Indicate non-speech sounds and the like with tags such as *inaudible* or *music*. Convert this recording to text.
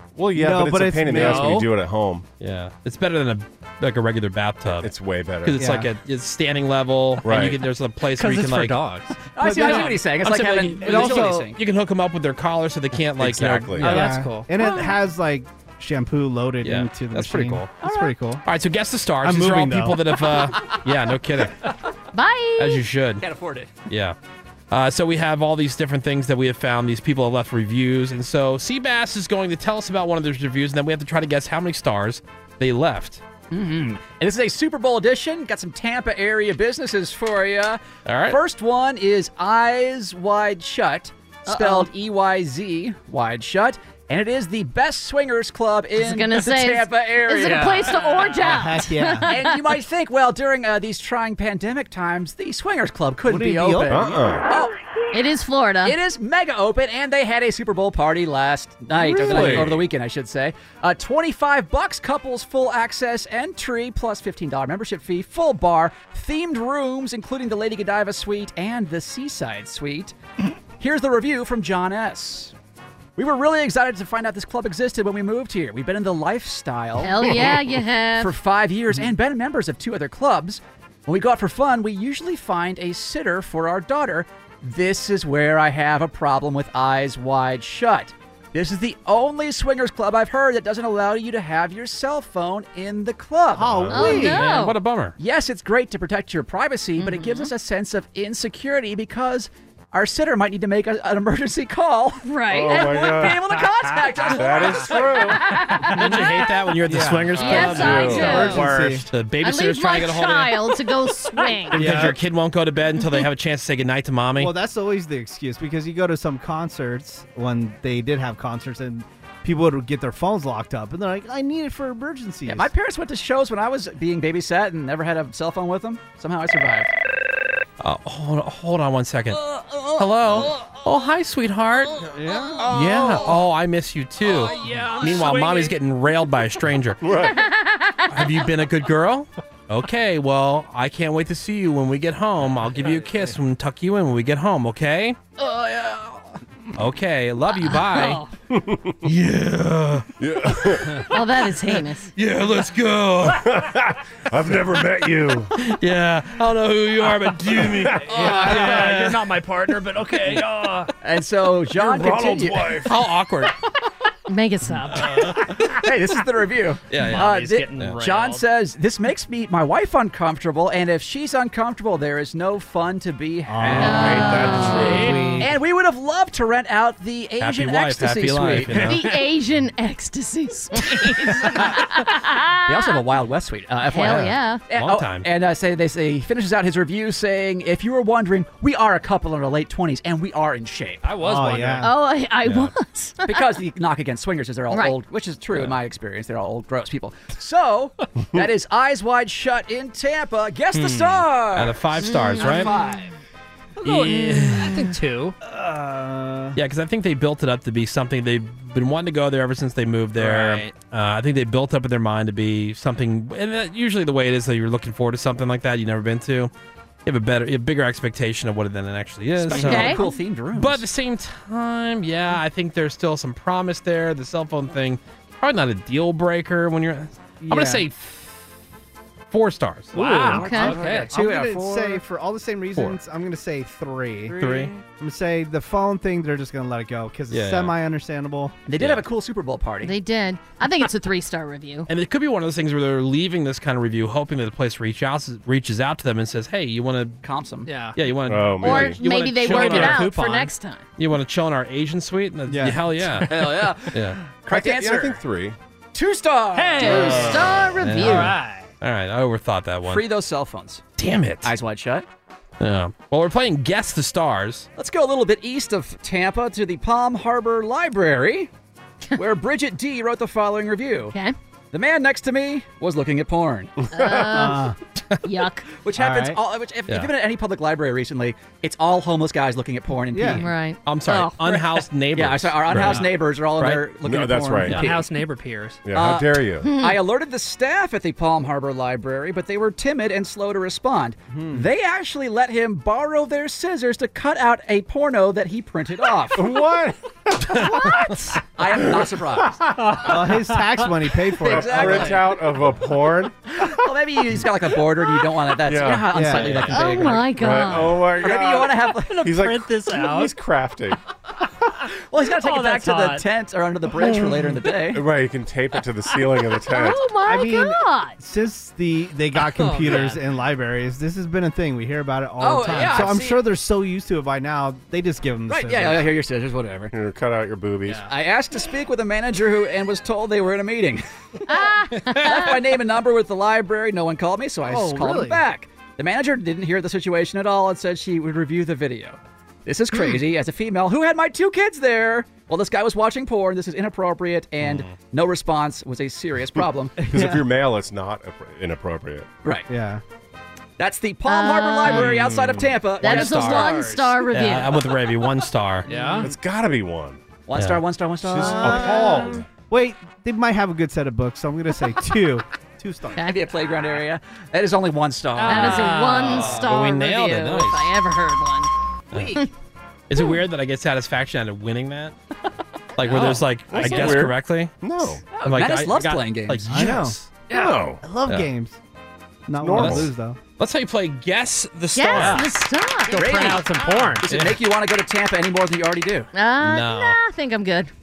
Well, yeah, No, but it's but a it's- pain in the ass when you no. do it at home. Oh. Yeah, it's better than a like a regular bathtub. It's way better because it's Yeah. like a it's standing level, and you Right. can, there's a place where 'Cause you can it's for like dogs. I see- I no, see what he's saying. It's I'm like saying, having you a utility also- sink. you can hook them up with their collar so they can't like you know- oh, Exactly. yeah. Yeah. And it has like shampoo loaded Yeah, into the that's pretty machine. cool. That's pretty cool. All right, so guess the stars. I'm These are all moving, people though. that have. *laughs* Uh, yeah, no kidding. Bye. As you should. Can't afford it. Yeah. Uh, so we have all these different things that we have found. These people have left reviews, and so Seabass is going to tell us about one of those reviews, and then we have to try to guess how many stars they left. Mm-hmm. And this is a Super Bowl edition. Got some Tampa area businesses for you. All right. First one is Eyes Wide Shut, spelled E Y Z, wide shut. And it is the best swingers club in was gonna the say, is- Tampa area. is it a place to orge out? Heck yeah. *laughs* and you might think, well, during uh, these trying pandemic times, the swingers club couldn't Wouldn't be, it be open. open? Uh-uh. Oh. It is Florida. It is mega open, and they had a Super Bowl party last night over the- Really? over the weekend, I should say. Uh, Twenty-five bucks, couples full access entry plus fifteen dollar membership fee, full bar, themed rooms including the Lady Godiva suite and the Seaside suite. Here's the review from John S. We were really excited to find out this club existed when we moved here. We've been in the lifestyle. Hell yeah, you *laughs* have. Mm-hmm. For five years and been members of two other clubs. When we go out for fun, we usually find a sitter for our daughter. This is where I have a problem with eyes wide shut. This is the only swingers club I've heard that doesn't allow you to have your cell phone in the club. Oh, wait. man, what a bummer. Yes, it's great to protect your privacy, but Mm-hmm. it gives us a sense of insecurity because our sitter might need to make a- an emergency call. Right. Oh, and *laughs* my won't God. be able to contact us. That is true. Don't you hate that when you're at the Yeah. swingers club? Yes, I It's do. the Emergency. worst. The I babysitter's leave trying my to get a hold of you. child to *laughs* go swing. Because your kid won't go to bed until they have a chance to say goodnight to mommy. Well, that's always the excuse because you go to some concerts when they did have concerts and people would get their phones locked up and they're like, I need it for emergencies. Yeah, my parents went to shows when I was being babysat and never had a cell phone with them. Somehow I survived. Uh, hold, on, hold on one second. Hello. Oh, hi, sweetheart. Yeah. Yeah. Oh, I miss you too. yeah, I'm Meanwhile, mommy's swinging. getting railed by a stranger. Have you been a good girl? Okay, well, I can't wait to see you when we get home. I'll give you a kiss and tuck you in when we get home, okay? Oh, yeah. Okay, love you, bye. *laughs* yeah. Yeah. Oh, that is heinous. *laughs* yeah, *laughs* let's go. I've never met you. *laughs* Yeah, I don't know who you are, but do *laughs* *laughs* me. Oh, you're not my partner, but okay. uh. And so John You're Ronald's continued. wife. How awkward. *laughs* Make it stop. *laughs* hey, this is the review. Yeah, yeah. Uh, He's thi- getting railed. John says this makes me my wife uncomfortable, and if she's uncomfortable, there is no fun to be Oh, had. and we would *laughs* have loved to rent out the Asian Happy wife, ecstasy happy suite. life, you know? The Asian *laughs* ecstasy suite. They also have a Wild West suite. Uh, FYI. Hell yeah. Eh, And, Long oh, time. And uh, say they say he finishes out his review saying, "If you were wondering, we are a couple in our late twenties, and we are in shape." I was Oh, wondering. yeah. Oh, I- I Yeah. was. *laughs* *laughs* because the knock against swingers is they're all Right. old, which is true in my experience. They're all old, gross people. *laughs* So that is eyes wide shut in Tampa. Guess the Hmm. star. Out of five stars, right? Hmm, Five. I think two. Yeah, because I think they built it up to be something they've been wanting to go there ever since they moved there. Right. Uh, I think they built up in their mind to be something, and that usually the way it is that you're looking forward to something like that you've never been to. You have a better, you have a bigger expectation of what it than it actually is. Especially so- all the cool themed rooms. But at the same time, yeah, I think there's still some promise there. The cell phone thing, probably not a deal breaker when you're. I'm Yeah. gonna say four stars. Wow. Okay. I'm Okay. gonna say for all the same reasons, I'm gonna say three. Three. I'm gonna say the phone thing. They're just gonna let it go because it's Yeah. semi-understandable. They did have a cool Super Bowl party. They did. I think it's a three star review. And it could be one of those things where they're leaving this kind of review, hoping that the place reach out, reaches out to them and says, "Hey, you want to comp them? Yeah, yeah, you want to, Oh, Or maybe they work it out for next time. You want to chill in our Asian suite? And yeah. hell yeah, *laughs* Hell yeah. yeah. Correct I think, yeah, I answer. think three. Two star. Hey. Two star Yeah. review. All right, I overthought that one. Free those cell phones. Damn it. Eyes wide shut. Yeah. Well, we're playing Guess the Stars. Let's go a little bit east of Tampa to the Palm Harbor Library, where Bridget D wrote the following review. Okay. The man next to me was looking at porn. Uh, yuck. Which happens Alright. all. Which if Yeah. you've been at any public library recently, it's all homeless guys looking at porn and Yeah. peeing. Right. I'm sorry, unhoused *laughs* neighbors. Yeah, I'm sorry, our unhoused Right. neighbors are all in Right? there looking No, at that's porn. right. and peeing. Unhoused neighbor peers. Yeah, how Uh, dare you? *laughs* I alerted the staff at the Palm Harbor Library, but they were timid and slow to respond. Hmm. They actually let him borrow their scissors to cut out a porno that he printed *laughs* off. what? *laughs* what? I am not surprised. *laughs* Well, his tax money paid for it. Exactly. Printout of a porn. Well, maybe he's got like a border and you don't want it. That's you know how *laughs* Yeah. unsightly that can be. Oh my Like, god. Oh my god. Or maybe you want to have. *laughs* Like, He's like, He's *laughs* crafting. well, he's got to take Oh, it back that's to the hot. tent or under the bridge for later in the *laughs* day. right, you can tape it to the ceiling of the *laughs* tent. Oh my I mean, *laughs* god. Since the they got Oh, computers man. in libraries, this has been a thing. We hear about it all Oh, the time. yeah, so I'm see- sure they're so used to it by now, they just give them the Right, scissors. yeah, yeah, here your scissors, whatever. You know, cut out your boobies. I asked to speak with a manager who and was told they were in a meeting. *laughs* Ah, Left my name and number with the library. No one called me, so I Oh, called really? him back. The manager didn't hear the situation at all and said she would review the video. This Hmm. is crazy. As a female who had my two kids there, while this guy was watching porn, this is inappropriate, and Hmm. no response was a serious *laughs* problem. Because if you're male, it's not appro- inappropriate. Right. Yeah. That's the Palm Harbor Library outside Hmm. of Tampa. That One is a star. one star review. Yeah, I'm with Ravi. One star. Yeah. It's got to be one. One Yeah. star, one star, one star. She's appalled. Wait, they might have a good set of books, so I'm gonna say *laughs* two. two stars. Maybe a playground area. That is only one star. That is a one Ah. Well, star we review nailed it. Nice. if I ever heard one. Is Hmm. it weird that I get satisfaction out of winning that? Like where No. there's like I That's not guess weird. correctly. No. I'm like, Mattis I- I loves got- playing games. Like I know. yes. No. I love Yeah. games. Not Normal. one to lose though. Let's say you play Guess *laughs* the Star. Yes, the star. Go print out some porn. Does Yeah. it make you want to go to Tampa any more than you already do? Uh, nah. No. I think I'm good.